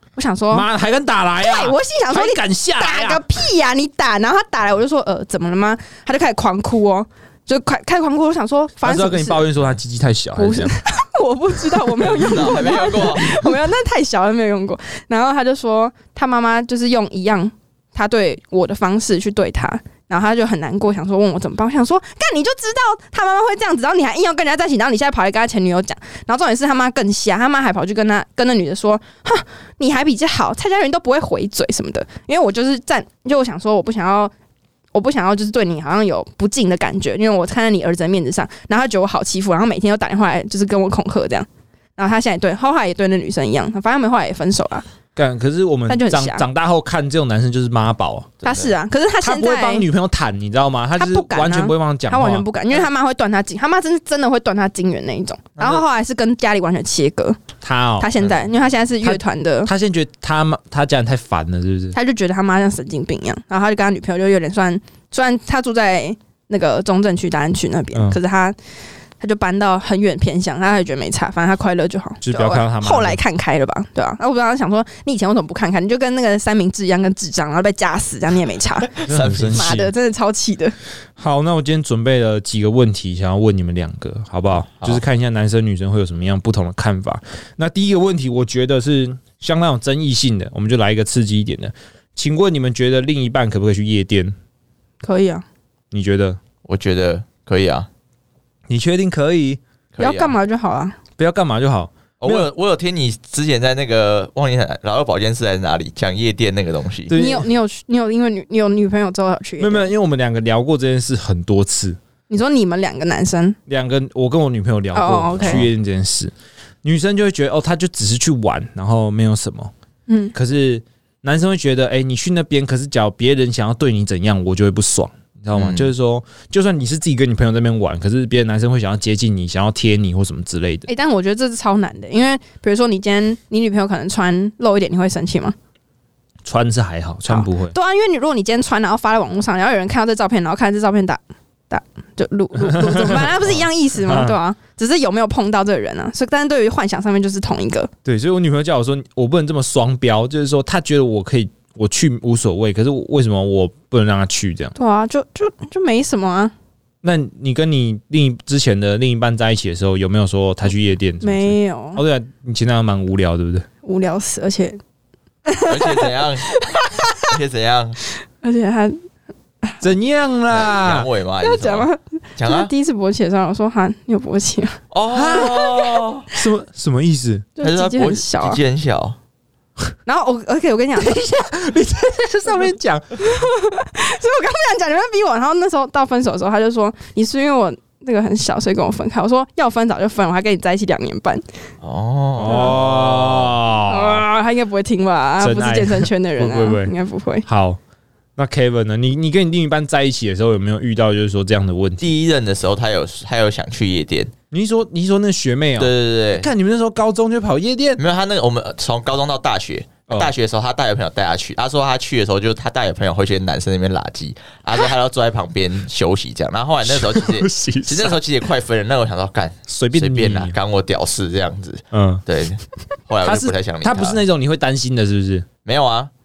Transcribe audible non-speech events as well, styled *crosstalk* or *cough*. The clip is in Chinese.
我想说，妈的还敢打来啊哦对！我心想说还你敢下来打个啊！屁呀、你打！然后他打来，我就说呃，怎么了吗？他就开始狂哭哦，就快开始狂哭。我想说，发他生是要什么跟你事？抱怨说他鸡鸡太小，还是不是这样？ *laughs* 我不知道，我没有用不知道过，还没用过，我没有，那太小了，没有用过。然后他就说，他妈妈就是用一样他对我的方式去对他。然后他就很难过，想说问我怎么办。我想说，干你就知道他妈妈会这样子，然后你还硬要跟人家在一起，然后你现在跑来跟他前女友讲。然后重点是他妈更瞎，他妈还跑去跟他跟那女的说：“哼，你还比较好，蔡佳云都不会回嘴什么的。”因为我就是站，就我想说，我不想要，我不想要就是对你好像有不敬的感觉，因为我看在你儿子的面子上，然后他觉得我好欺负，然后每天都打电话来就是跟我恐吓这样。然后他现在也对，后来也对那女生一样，反正他们后来也分手了。干，可是我们但就很长瞎长大后看这种男生就是妈宝啊， *laughs* 他是啊，可是他他现不会在帮女朋友坦，你知道吗？他就是他不敢啊完全不会帮他讲话，他完全不敢，因为他妈会断他筋，他妈真是真的会断他筋源那一种。那然就后后来是跟家里完全切割。他哦，他现在，因为他现在是乐团的，他现在觉得他妈他家人太烦了，是不是？他就觉得他妈像神经病一样，然后他就跟他女朋友就有点算，虽然他住在那个中正区大安区那边，嗯可是他他就搬到很远偏乡，他还觉得没差，反正他快乐就好。就是不要看到他妈后来看开了吧，对啊。那我不知道他想说，你以前为什么不看开？你就跟那个三明治一样，跟智障，然后被夹死，这样你也没差。真的很生妈气。的，真的超气的。好，那我今天准备了几个问题，想要问你们两个，好不好？好就是看一下男生女生会有什么样不同的看法。那第一个问题，我觉得是相当有争议性的，我们就来一个刺激一点的。请问你们觉得另一半可不可以去夜店？可以啊，你觉得？我觉得可以啊，你确定可以？可以要啊干？嘛就好啊。不要干嘛就好。哦我有我有听你之前在那个忘记老二保健室还是哪里讲夜店那个东西，对你有你有去你有因为女你有女朋友之后有去？没有没有，因为我们两个聊过这件事很多次，你说你们两个男生，两个我跟我女朋友聊哦过去，OK 夜店这件事，女生就会觉得哦，她就只是去玩，然后没有什么。嗯，可是男生会觉得，哎、你去那边，可是假如别人想要对你怎样，我就会不爽，你知道吗？嗯就是说，就算你是自己跟你朋友在那边玩，可是别的男生会想要接近你，想要贴你或什么之类的哎、。但我觉得这是超难的，因为比如说你今天你女朋友可能穿露一点，你会生气吗？穿是还好，穿不会。对啊，因为你如果你今天穿，然后发在网络上，然后有人看到这照片，然后看这照片打打就录录录怎么办？那不是一样意思吗？嗯对啊，只是有没有碰到这个人啊？所以，但是对于幻想上面就是同一个，对，所以我女朋友叫我说，我不能这么双标，就是说她觉得我可以，我去无所谓，可是我为什么我不能让她去这样？对啊，就就就没什么啊，那你跟你另一之前的另一半在一起的时候，有没有说他去夜店？。没有哦，对啊，你前男友蛮无聊，对不对？无聊死，而且而且 *laughs* 怎样，而且怎样，而且他怎样啦阳？痿吗？啊要还是什讲么吗？就讲是啊，第一次勃起的时候，我说哈，你有勃起 *laughs* 吗？啊哦，什么什么意思？就还是他鸡鸡脖很小子啊鸡。鸡很小，然后我而且我跟你讲，所以这上面讲我刚刚讲你们逼我，然后那时候到分手的时候，他就说你是因为我那个很小，所以跟我分开。我说要分早就分，我还跟你在一起两年半。哦哦。啊，他应该不会听吧？他真不是爱健身圈的人啊， *laughs* 不不不应该不会。好，那 Kevin 呢？你你跟你另一半在一起的时候，有没有遇到就是说这样的问题？第一任的时候，他有他有想去夜店，你是说你是说那学妹对啊、对对对，看你们那时候高中就跑夜店，没有他那个我们从高中到大学，哦大学的时候，他大学朋友带他去，他说他去的时候，就是他大学朋友会去男生那边拉鸡，他说他要坐在旁边休息这样。然后后来那时候其实 *laughs* 也，其其实那时候其实也快分了，那我想到干随便随便啦 *laughs* 你，干我屌事这样子。嗯，对，后来我他就是不太想理他不是那种你会担心的，是不是？没有啊，